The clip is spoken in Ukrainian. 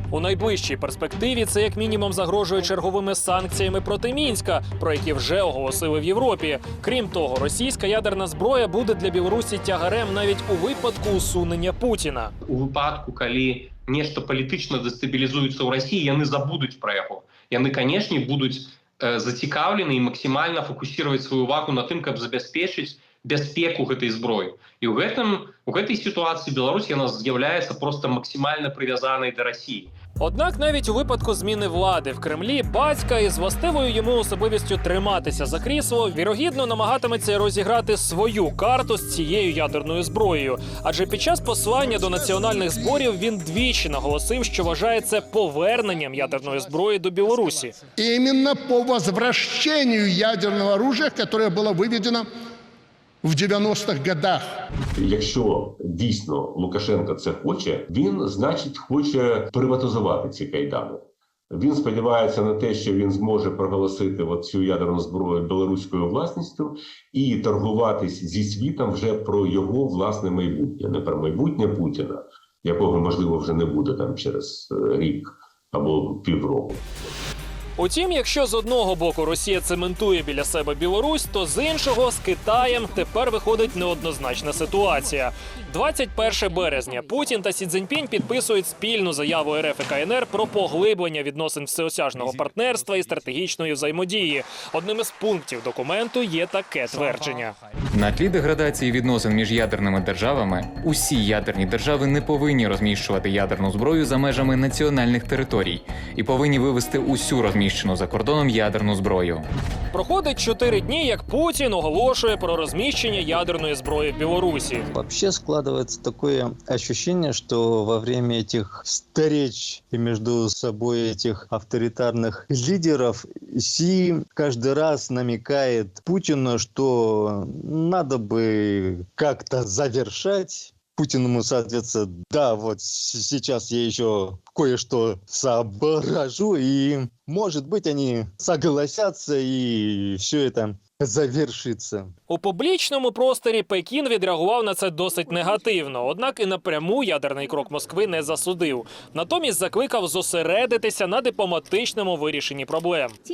У найближчій перспективі це як мінімум загрожує черговими санкціями проти мінська, про які вже оголосили в Європі. Крім того, російська ядерна зброя буде для Білорусі тягарем навіть у випадку усунення Путіна. У випадку, коли нечто політично дестабілізується у Росії, вони забудуть про його. Яни, звісно, будуть е, зацікавлені і максимально фокусувати свою увагу на тим, як забезпечити бяспеку гэтай зброі і ў гэтым у гэтай сітуацыі Беларусь яна з'яўляецца просто максімальна прывязанай да Росіі Однак навіть у випадку зміни влади в Кремлі батька із властивою йому особливістю триматися за крісло вірогідно намагатиметься розіграти свою карту з цією ядерною зброєю. Адже під час послання до національних зборів він двічі наголосив, що вважає це поверненням ядерної зброї до Білорусі. Іменно по возвращенню ядерного оружия, яке було виведено в 90-х годах. Якщо дійсно Лукашенко це хоче, він значить хоче приватизувати ці кайдани. Він сподівається на те, що він зможе проголосити цю ядерну зброю білоруською власністю і торгуватись зі світом вже про його власне майбутнє, не про майбутнє Путіна, якого можливо вже не буде там через е, рік або півроку. Утім, якщо з одного боку Росія цементує біля себе Білорусь, то з іншого з Китаєм тепер виходить неоднозначна ситуація. 21 березня Путін та Сі Цзіньпінь підписують спільну заяву РФ і КНР про поглиблення відносин всеосяжного партнерства і стратегічної взаємодії. Одним із пунктів документу є таке твердження. На тлі деградації відносин між ядерними державами усі ядерні держави не повинні розміщувати ядерну зброю за межами національних територій і повинні вивести усю розміщену за кордоном ядерну зброю. Проходить чотири дні, як Путін оголошує про розміщення ядерної зброї в Білорусі. Вообще складывается такое ощущение, что во время этих встреч и между собой этих авторитарных лидеров Си каждый раз намекает Путину, что надо бы как-то завершать Путин ему, соответственно, да, вот сейчас я еще кое-что соображу, и, может быть, они согласятся, и все это завершиться. У публічному просторі Пекін відреагував на це досить негативно. Однак і напряму ядерний крок Москви не засудив. Натомість закликав зосередитися на дипломатичному вирішенні проблем.